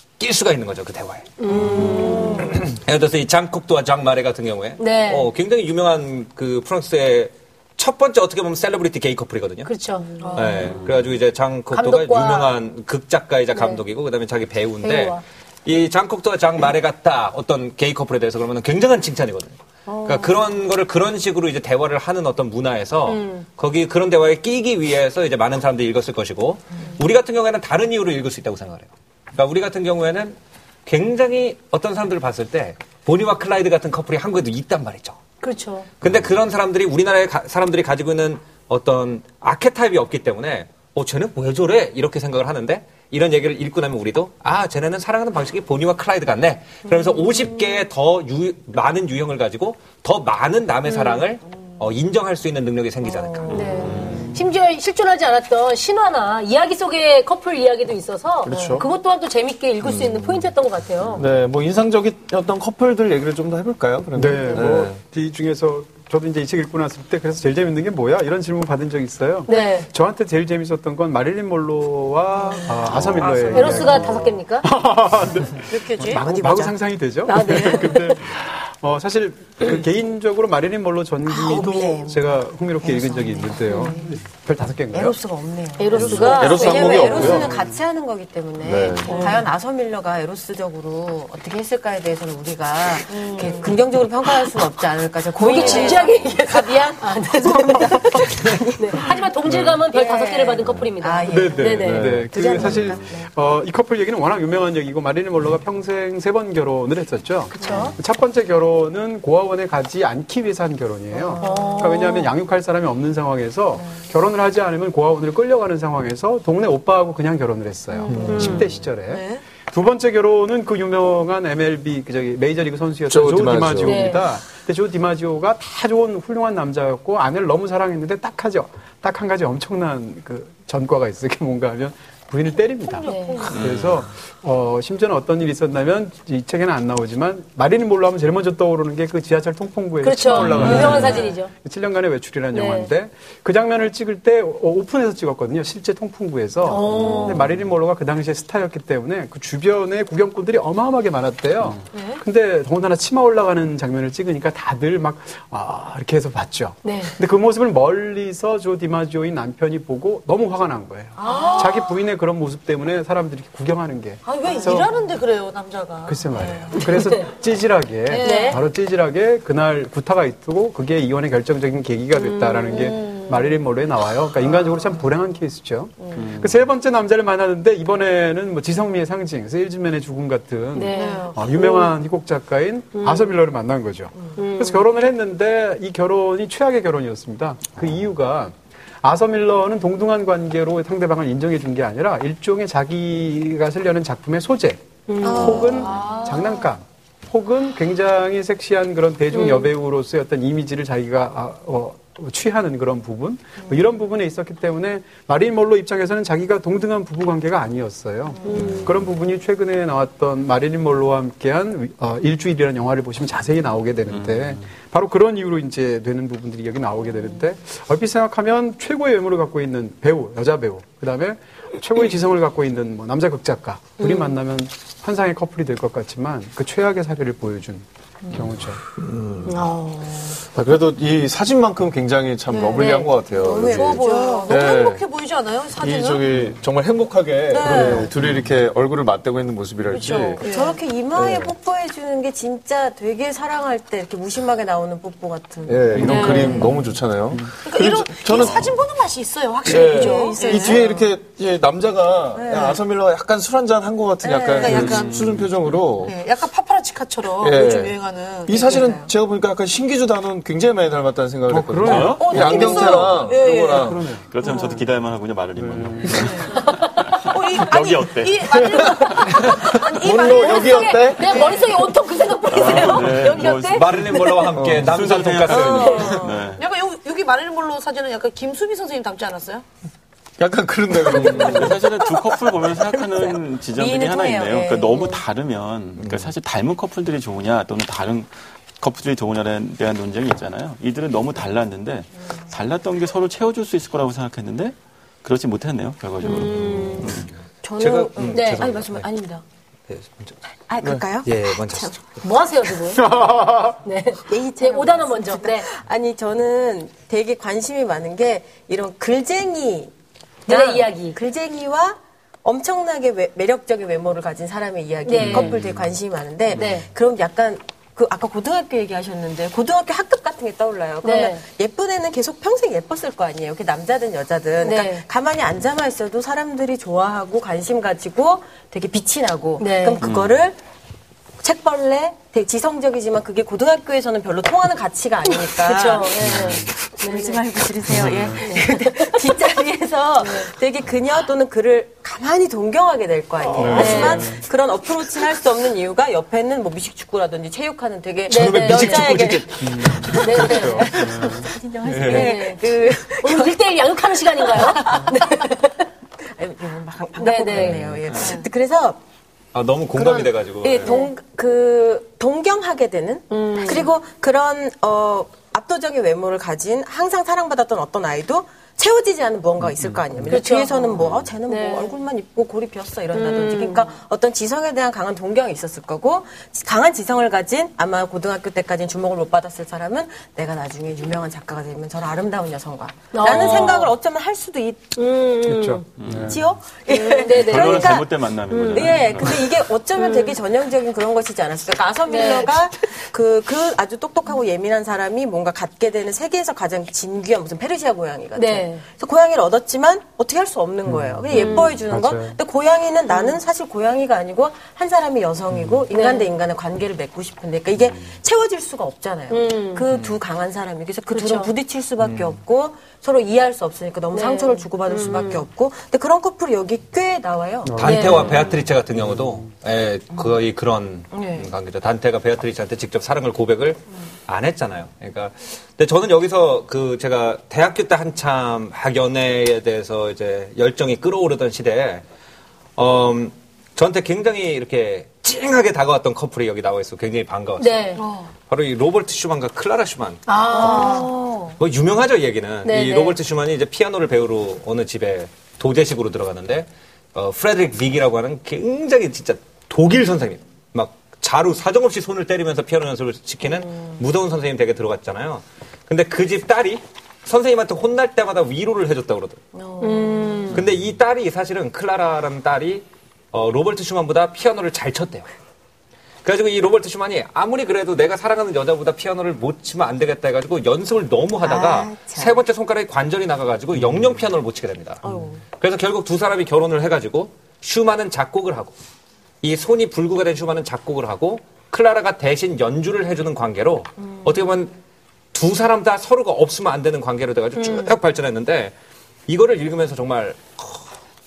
낄 수가 있는 거죠 그 대화에. 예를 들어서 이 장콕도와 장마레 같은 경우에 네. 어, 굉장히 유명한 그 프랑스의 첫 번째 어떻게 보면 셀러브리티 게이 커플이거든요. 그렇죠. 네, 그래가지고 이제 장콕도가 감독과- 네. 유명한 극작가이자 감독이고 그다음에 자기 배우인데 배우와. 이 장콕도와 장마레 같다 어떤 게이 커플에 대해서 그러면 굉장한 칭찬이거든요. 어. 그러니까 그런 거를 그런 식으로 이제 대화를 하는 어떤 문화에서 음. 거기 그런 대화에 끼기 위해서 이제 많은 사람들이 읽었을 것이고 음. 우리 같은 경우에는 다른 이유로 읽을 수 있다고 생각해요. 그러니까 우리 같은 경우에는 굉장히 어떤 사람들을 봤을 때 보니와 클라이드 같은 커플이 한국에도 있단 말이죠. 그렇죠. 근데 그런 사람들이 우리나라의 가- 사람들이 가지고 있는 어떤 아케타입이 없기 때문에 어 쟤는 왜 저래 이렇게 생각을 하는데 이런 얘기를 읽고 나면 우리도 아 쟤네는 사랑하는 방식이 보니와 클라이드 같네 음. 그러면서 50개의 더 유- 많은 유형을 가지고 더 많은 음. 남의 사랑을 어, 인정할 수 있는 능력이 생기지 않을까 어. 네. 심지어 실존하지 않았던 신화나 이야기 속의 커플 이야기도 있어서 그렇죠. 음. 그것 또한 또 재밌게 읽을 수 있는 포인트였던 것 같아요. 네, 뭐 인상적이었던 커플들 얘기를 좀 더 해볼까요? 그러면? 네, 뭐, 이 중에서 저도 이제 이 책 읽고 났을 때 그래서 제일 재밌는 게 뭐야? 이런 질문 받은 적 있어요. 네. 저한테 제일 재밌었던 건 마릴린 몰로와 아, 사 밀러의 에로스가 다섯 개입니까? 느껴지? 마구, 마구 상상이 되죠. 근데 어, 사실 그 개인적으로 마릴린 몰로 전기도 제가 흥미롭게 읽은 적이 있는데요. 별 다섯 개인가요? 에로스가 없네요. 에로스가 에로스 항목이 왜냐면 없고요. 에로스는 같이 하는 거기 때문에 뭐 과연 아서 밀러가 에로스적으로 어떻게 했을까에 대해서는 우리가 이렇게 긍정적으로 평가할 수는 없지 않을까. 제가 되게 고민이 진지하게 얘기해서 미안. 네. 아, 네, 죄송합니다. 네. 하지만 동질감은 별 다섯 개를 받은 커플입니다. 아, 예. 네네. 네네. 네. 그 사실 어, 이 커플 얘기는 워낙 유명한 얘기고 마릴린 몰로가 평생 세 번 결혼을 했었죠. 첫 번째 결혼은 고아원에 가지 않기 위해서 한 결혼이에요. 그러니까 왜냐하면 양육할 사람이 없는 상황에서 결혼을 하지 않으면 고아원으로 끌려가는 상황에서 동네 오빠하고 그냥 결혼을 했어요. 10대 시절에. 두 번째 결혼은 그 유명한 MLB 그 저기 메이저리그 선수였던 조 조 디마지오. 디마지오입니다. 네. 근데 조 디마지오가 다 좋은 훌륭한 남자였고 아내를 너무 사랑했는데 딱 하죠. 딱 한 가지 엄청난 그 전과가 있어요. 그게 뭔가 하면 부인을 때립니다. 네. 그래서 어, 심지어는 어떤 일이 있었냐면 이 책에는 안 나오지만 마리는 몰로 하면 제일 먼저 떠오르는 게 그 지하철 통풍구에 그렇죠. 치고 올라가는 유명한 사진이죠. 7년간의 외출이라는 네. 영화인데 그 장면을 찍을 때 오- 오픈해서 찍었거든요. 실제 어. 통풍구에서. 근데 마릴린 몰로가 그 당시에 스타였기 때문에 그 주변에 구경꾼들이 어마어마하게 많았대요. 음. 네. 근데 더군다나 치마 올라가는 장면을 찍으니까 다들 막 아, 이렇게 해서 봤죠. 네. 아. 근데 그 모습을 멀리서 조 디마지오인 남편이 보고 너무 화가 난 거예요. 자기 부인의 그런 모습 때문에 사람들이 이렇게 구경하는 게 아, 왜 일하는데 그래요, 남자가. 글쎄 말이에요. 그래서 찌질하게 바로 찌질하게 그날 구타가 있고 그게 이혼의 결정적인 계기가 됐다라는 게 마릴린 모로에 나와요. 그러니까 인간적으로 참 불행한 케이스죠. 그 세 번째 남자를 만났는데 이번에는 뭐 지성미의 상징, 세일즈맨의 죽음 같은 네. 어, 유명한 희곡 작가인 아서 밀러를 만난 거죠. 그래서 결혼을 했는데 이 결혼이 최악의 결혼이었습니다. 그 이유가 아서 밀러는 동등한 관계로 상대방을 인정해 준 게 아니라 일종의 자기가 쓰려는 작품의 소재 음. 혹은 장난감 혹은 굉장히 섹시한 그런 대중 여배우로서의 어떤 이미지를 자기가 아, 어, 취하는 그런 부분 뭐 이런 부분에 있었기 때문에 마린 몰로 입장에서는 자기가 동등한 부부 관계가 아니었어요. 그런 부분이 최근에 나왔던 마린 몰로와 함께한 위- 어, 일주일이라는 영화를 보시면 자세히 나오게 되는데 바로 그런 이유로 이제 되는 부분들이 여기 나오게 되는데 얼핏 생각하면 최고의 외모를 갖고 있는 배우 여자 배우 그다음에 최고의 지성을 갖고 있는 뭐 남자 극작가 둘이 만나면 환상의 커플이 될 것 같지만 그 최악의 사례를 보여준 경우죠. 아, 그래도 이 사진만큼 굉장히 참 네, 러블리한 것 같아요. 여기. 좋아 보여요. 너무 네. 행복해 보이지 않아요, 이 이 사진은? 저기 정말 행복하게 네, 둘이 이렇게 얼굴을 맞대고 있는 모습이랄지 그렇죠. 네. 저렇게 이마에 뽀뽀해 주는 게 진짜 되게 사랑할 때 이렇게 무심하게 나오는 뽀뽀 같은. 예, 이런 그림 너무 좋잖아요. 네. 그러니까 이런 저- 이 사진 보는 맛이 있어요, 확실히. 예, 그죠? 이 뒤에 이렇게 예, 남자가 야, 아서밀러가 약간 술 한잔 한 것 같은 약간, 그러니까 그 약간. 수준 표정으로 예, 약간 파파라치카처럼 예. 요즘 유행하는. 이 네. 사실은 제가 보니까 약간 신기주 단원 굉장히 많이 닮았다는 생각을 했거든요. 이 안경테랑 있어요. 예, 이거랑 그렇다면 저도 기다릴만 하군요, 마를린 먼로. 어, 이, 여기 어때? 이 마늘, 아니, 이 뭘로 마늘, 여기 어때? 그냥 머릿속에 온통 그 생각 뿐이세요. 여기 뭐 어때? 마릴린 몰로와 함께 남산 순살 돈가스. 어. 네. 약간 여기, 여기 마르는 걸로 사진은 약간 김수미 선생님 닮지 않았어요? 약간 그런데 그런 근데 사실은 두 커플 보면 생각하는 지점 중에 미인은 하나 통해요. 있네요. 예. 그러니까 너무 다르면, 그러니까 사실 닮은 커플들이 좋으냐 또는 다른 커플들이 좋으냐에 대한 논쟁이 있잖아요. 이들은 너무 달랐는데 달랐던 게 서로 채워줄 수 있을 거라고 생각했는데 그렇지 못했네요 결과적으로. 음. 저는 제가 음, 네. 죄송합니다. 아니 말씀 아닙니다. 네, 먼저. 아 그럴까요? 예, 먼저 하시죠. 뭐 하세요, 지금? 네. 예의 제 차려. 5단어 먼저. 네. 아니 저는 되게 관심이 많은 게 이런 글쟁이 들의 이야기. 글쟁이와 엄청나게 외- 매력적인 외모를 가진 사람의 이야기 네. 커플 되게 관심이 많은데 네. 그럼 약간 그 아까 고등학교 얘기하셨는데 고등학교 학급 같은 게 떠올라요. 그러면 네. 예쁜 애는 계속 평생 예뻤을 거 아니에요. 그 남자든 여자든 네. 그러니까 가만히 앉아만 있어도 사람들이 좋아하고 관심 가지고 되게 빛이 나고 네. 그럼 그거를 책벌레 되게 지성적이지만 그게 고등학교에서는 별로 통하는 가치가 아니니까 그렇죠. 울지 말고 들으세요. 예. 뒷자리에서 되게 그녀 또는 그를 가만히 동경하게 될 거 아니에요. 하지만 그런 어프로치는 할 수 없는 이유가 옆에는 뭐 미식축구라든지 체육하는 되게 저놈의 네, 여자에게 네, 네. 네. 네. 그 오늘 1대1 양육하는 시간인가요? 아유, 이건 막 네, 반갑고 네. 그러네요. 예. 그래서 아, 너무 공감이 돼가지고. 네. 예, 동, 그, 동경하게 되는? 음. 그리고 그런, 어, 압도적인 외모를 가진 항상 사랑받았던 어떤 아이도 채워지지 않은 무언가가 있을 거 아니에요. 그렇죠. 뒤에서는 뭐, 어, 쟤는 네. 음. 뭐 얼굴만 이쁘고 고리 비었어 이런다든지. 그러니까 어떤 지성에 대한 강한 동경이 있었을 거고, 지- 강한 지성을 가진 아마 고등학교 때까지는 주목을 못 받았을 사람은 내가 나중에 유명한 작가가 되면 저런 아름다운 여성과. 라는 생각을 어쩌면 할 수도 있지요? 음. 그렇죠. 예. 네, 결론은 잘못된 만남인 거잖아요. 네. 예, 근데 이게 어쩌면 되게 전형적인 그런 것이지 않았을까. 그러니까 아서 밀러가 네. 그, 그 아주 똑똑하고 예민한 사람이 뭔가 갖게 되는 세계에서 가장 진귀한 무슨 페르시아 고양이 같은. 네. 그래서 고양이를 얻었지만 어떻게 할 수 없는 거예요. 그냥 예뻐해주는 것. 음. 맞아요. 근데 고양이는 나는 사실 고양이가 아니고 한 사람이 음. 여성이고 인간 네. 대 인간의 관계를 맺고 싶은데. 그러니까 이게 채워질 수가 없잖아요. 음. 그 두 강한 사람이. 그래서 그렇죠. 그 둘은 부딪힐 수밖에 없고 서로 이해할 수 없으니까 너무 네. 상처를 주고받을 음. 수밖에 없고. 근데 그런 커플이 여기 꽤 나와요. 네. 단테와 베아트리체 같은 경우도 예, 거의 그런 네. 관계죠. 단테가 베아트리체한테 직접 사랑을 고백을 안 했잖아요. 그러니까 근데 저는 여기서 그 제가 대학교 때 한참 학 연애에 대해서 이제 열정이 끓어오르던 시대에 음, 저한테 굉장히 이렇게 찡하게 다가왔던 커플이 여기 나와 있어 굉장히 반가웠어요. 네. 바로 이 로버트 슈만과 클라라 슈만. 아. 뭐 유명하죠 이 얘기는 네, 이 네. 로버트 슈만이 이제 피아노를 배우러 어느 집에 도제식으로 들어가는데 어, 프레드릭 빅이라고 하는 굉장히 진짜 독일 선생님 막 자루 사정없이 손을 때리면서 피아노 연습을 시키는 무서운 선생님 댁에 들어갔잖아요 근데 그 집 딸이 선생님한테 혼날 때마다 위로를 해줬다고 그러더라고요 어. 근데 이 딸이 사실은 클라라라는 딸이 어, 로버트 슈만보다 피아노를 잘 쳤대요. 그래가지고 이 로버트 슈만이 아무리 그래도 내가 사랑하는 여자보다 피아노를 못 치면 안 되겠다 해가지고 연습을 너무 하다가 아, 참. 세 번째 손가락에 관절이 나가가지고 영영 피아노를 못 치게 됩니다. 그래서 결국 두 사람이 결혼을 해가지고 슈만은 작곡을 하고 이 손이 불구가 된 슈만은 작곡을 하고 클라라가 대신 연주를 해주는 관계로 음. 어떻게 보면 두 사람 다 서로가 없으면 안 되는 관계로 돼가지고 쭉 음. 발전했는데 이거를 읽으면서 정말